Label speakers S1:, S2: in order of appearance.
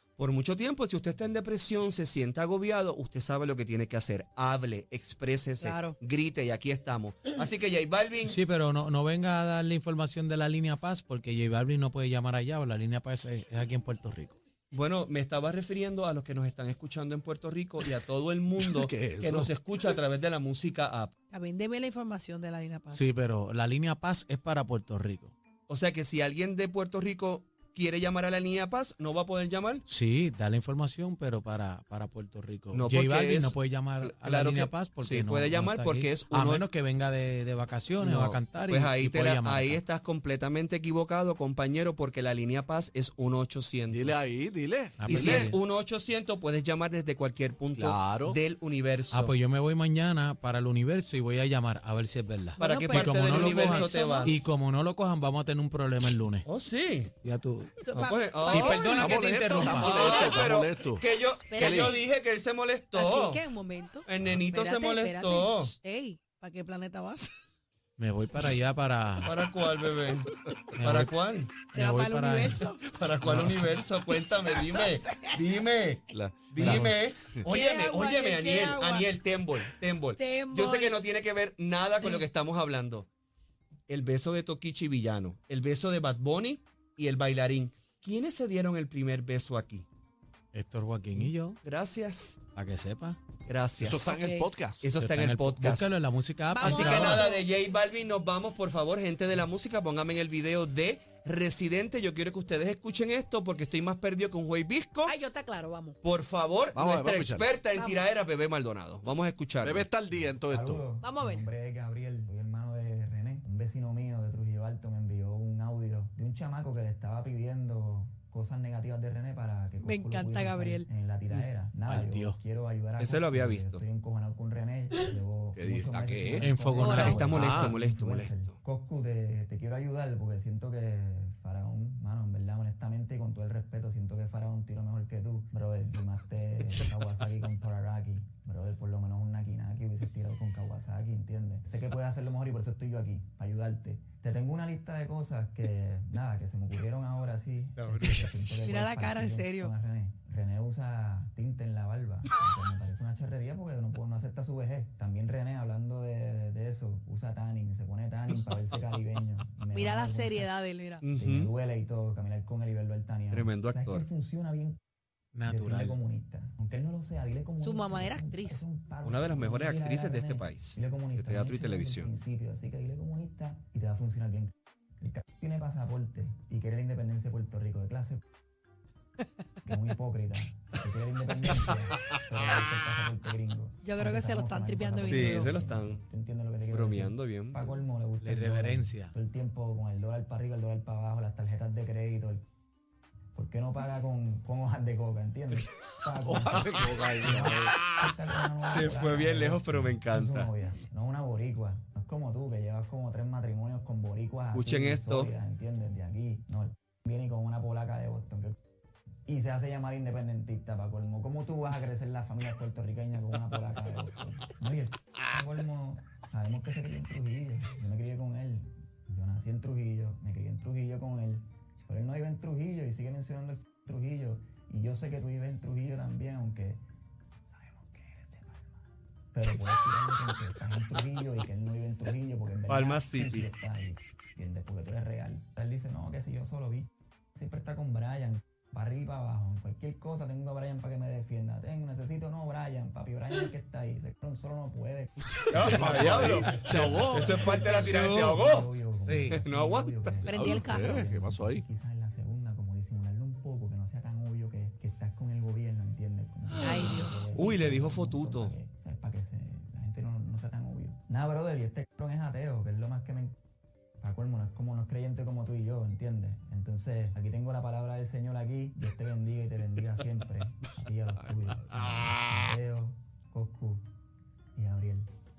S1: por mucho tiempo. Si usted está en depresión, se sienta agobiado, usted sabe lo que tiene que hacer. Hable, exprésese,
S2: Claro.
S1: grite y aquí estamos. Así que J Balvin,
S3: Sí, pero no, no venga a darle información de la línea Paz porque J Balvin no puede llamar allá o la línea Paz es, es aquí en Puerto Rico.
S1: bueno, me estaba refiriendo a los que nos están escuchando en Puerto Rico y a todo el mundo
S4: ¿Qué es
S1: que
S4: eso?
S1: nos escucha a través de la música app.
S2: También deme la información de la harina Paz.
S3: Sí, pero la línea Paz es para Puerto Rico.
S1: O sea que si alguien de Puerto Rico quiere llamar a la línea Paz, no va a poder llamar.
S3: Sí, da la información, pero para, para Puerto Rico.
S1: No,
S3: J
S1: porque
S3: Balvin no
S1: es-
S3: puede llamar
S1: cl-
S3: a
S1: claro
S3: la línea
S1: que-
S3: Paz porque
S1: sí,
S3: no
S1: puede
S3: no
S1: llamar
S3: está
S1: porque
S3: aquí.
S1: es
S3: A
S1: uno-
S3: menos que venga de, de vacaciones o
S1: No,
S3: a cantar y-
S1: pues
S3: y,
S1: ahí, te
S3: puede
S1: la-
S3: llamar
S1: ahí
S3: acá.
S1: estás completamente equivocado, compañero, porque la línea Paz es 1800.
S4: Dile ahí, dile.
S3: Ah,
S1: y
S3: pues
S1: si
S3: está
S1: es
S4: dile.
S3: bien.
S1: 1800, puedes llamar desde cualquier punto
S4: Claro.
S1: del universo.
S3: Ah, pues yo me voy mañana para el universo y voy a llamar a ver si es verdad.
S1: ¿Para
S2: Bueno,
S1: qué
S2: pues-
S1: parte
S3: Y como
S1: del
S3: no lo
S1: universo
S3: cojan-
S1: te vas?
S3: Y como no lo cojan, vamos a tener un problema el lunes.
S1: oh, sí.
S3: Ya tú.
S2: Pa-
S1: Ah, pues,
S2: pa-
S1: ah.
S3: Y perdona
S4: está
S3: que te
S4: molesto, está
S3: interrumpa.
S4: molesto,
S1: Ay,
S4: está
S1: Ah, pero
S4: molesto.
S1: que yo, que
S2: Espérate.
S1: yo dije que él se molestó.
S2: Así que un momento.
S1: El nenito se
S2: Espérate,
S1: molestó.
S2: espérate. Ey, ¿para qué planeta vas?
S3: Me voy para allá para.
S1: ¿Para cuál, bebé?
S3: Me
S1: ¿Para
S3: voy-
S1: cuál?
S2: Se
S3: me
S2: va
S3: voy
S2: para el universo.
S1: ¿Para cuál universo? Cuéntame, dime, dime, dime. Óyeme,
S2: agua,
S1: óyeme,
S2: qué
S1: Aniel,
S2: agua.
S1: Aniel, tembol, tembol.
S2: Tembol.
S1: Yo sé que no tiene que ver nada con lo que estamos hablando. El beso de Tokichi Villano, el beso de Bad Bunny y el bailarín. ¿Quiénes se dieron el primer beso aquí?
S3: Héctor Joaquín y yo,
S1: Gracias,
S3: para que sepa.
S1: gracias.
S4: Eso está en el
S2: Ok.
S4: podcast.
S1: Eso está en el
S3: pod-
S1: podcast.
S3: Búscalo en la música app.
S2: Vamos
S1: Así que
S2: Ahora.
S1: nada, de J Balvin nos vamos, por favor, gente de la música, póngame en el video de Residente. Yo quiero que ustedes escuchen esto porque estoy más perdido que un juez visco.
S2: Ay, yo está claro, vamos.
S1: Por favor,
S4: Vamos a ver,
S1: nuestra
S4: vamos a escuchar.
S1: experta en
S2: Vamos.
S1: tiraera, Bebé Maldonado. Vamos a escuchar.
S4: Debe estar al día en todo esto.
S5: Saludos.
S2: Vamos a ver.
S5: Mi nombre es Gabriel, soy hermano de René. Un vecino mío de Trujillo Alto me envió un audio de un chamaco que le estaba pidiendo cosas negativas de René para que
S2: Me
S5: Coscu lo
S2: encanta
S5: pudiera usar
S2: Gabriel.
S5: En la tiradera. Nada,
S3: Al
S5: yo
S3: Dios.
S5: quiero ayudar a
S1: Ese lo
S5: Coscu,
S1: había
S5: porque
S1: visto.
S5: Estoy encojonado con René. Llevo
S4: ¿Qué
S5: muchos
S4: dice? ¿Está
S5: meses
S4: qué?
S5: con Ah, él.
S3: Enfogonado.
S5: Soy
S1: Está molesto,
S5: influencer.
S1: molesto, molesto.
S5: Coscu, te, te quiero ayudar porque siento que Faraón, mano, en verdad, honestamente, y con todo el respeto, siento que Faraón tiro mejor que tú, brother. Y más te Kawasaki con Pararaki, brother. Por lo menos un Naki Naki hubiese tirado con Kawasaki, ¿entiendes? Sé que puedes hacerlo mejor y por eso estoy yo aquí, para ayudarte. Te tengo una lista de cosas que, nada, que se me ocurrieron ahora sí. Este, que siento que
S2: Mira la
S5: puedes
S2: cara, en
S5: partir
S2: serio.
S5: con René. René usa tinte en la barba. que me parece una charrería porque no, puedo- no acepta su vejez. También René, hablando de, de eso, usa tanning, se pone tanning para verse caribeño. Y me
S2: Mira
S5: da
S2: la
S5: vergüenza.
S2: seriedad de él, mira.
S5: Y me
S1: Ujú.
S5: duele y todo, caminar con él y verlo al tanning.
S1: Tremendo
S5: ¿Sabes
S1: actor.
S5: que él funciona bien Decirle
S3: Natural.
S5: comunista. Aunque él no lo sea, dile comunista.
S2: Su mamá era
S5: Es un-
S2: actriz.
S5: es un paro.
S1: Una de las mejores
S5: Dile a
S1: actrices de
S5: René,
S1: este país,
S5: dile comunista,
S1: de teatro y
S5: no es
S1: televisión.
S5: desde el principio, así que dile comunista y te va a funcionar bien. El c- tiene pasaporte y quiere la independencia de Puerto Rico, de clase. Que es muy hipócrita. Que quiere la independencia. pero le gusta el pasaporte gringo.
S2: Yo creo
S5: Porque
S2: que se lo
S5: sabemos
S2: están
S5: no hay
S2: tripeando
S5: pasaporte
S1: bien
S5: gringo.
S1: duro. Sí, se lo están
S5: Tú entiendes lo que te quiero decir.
S1: Bromeando bien.
S5: Pa' colmo le gusta
S3: La
S5: el dólar.
S3: irreverencia.
S5: Todo el tiempo con el dólar para arriba, el dólar para abajo, las tarjetas de crédito. el- ¿Por qué no paga con, con hojas de coca, entiendes? Paga con-
S4: Ojalá te coja, hijo.
S5: Esta es una nueva
S1: Se
S5: morada,
S1: fue bien
S5: ¿no?
S1: lejos, pero me
S5: Es una
S1: encanta.
S5: novia, No es una boricua. No es como tú, que llevas como tres matrimonios con boricuas. así,
S1: Escuchen esto.
S5: sólidas, ¿Entiendes? De aquí. No, el viene con una polaca de Boston. que- y se hace llamar independentista, para colmo. ¿Cómo tú vas a crecer la familia puertorriqueña con una polaca de Boston? No, y el pa' colmo, sabemos que se crió en Trujillo. Yo me crié con él. Yo nací en Trujillo, me crié en Trujillo con él. Pero él no vive en Trujillo y sigue mencionando el Trujillo. Y yo sé que tú vives en Trujillo también, aunque sabemos que eres de Palma. Pero puedes tirarle con que estás en Trujillo y que él no vive en Trujillo porque en verdad
S1: Palma
S5: tú
S1: City.
S5: sí estás ahí, ¿entiendes? Porque tú eres real. Él dice, no, que si yo solo vi. Siempre está con Brian, para arriba y para abajo. En cualquier cosa tengo a Brian para que me defienda. Tengo, necesito, no, Brian, papi, Brian es el que está ahí. Se un solo no puede.
S1: Ah, diablo.
S4: Se ahogó.
S1: Eso es parte de la tirada. Se ahogó.
S3: Sí.
S5: Sí.
S1: No aguanta.
S2: Prendí el carro.
S4: ¿Qué pasó ahí?
S5: Quizás en la segunda, como disimularlo un poco, que no sea tan obvio que, que estás con el gobierno, ¿entiendes? Como que-
S2: Ay, Dios.
S1: Uy, le dijo fotuto.
S5: Para que, ¿sabes? Para que se- la gente no, no sea tan obvio. Nada, brother, y este cabrón es ateo, que es lo más que me... Para colmo, no es como no es creyente como tú y yo, ¿entiendes? Entonces, aquí tengo la palabra del Señor aquí. Dios te bendiga y te bendiga siempre. A ti y a los tuyos. Ateo, Coscu y Gabriel.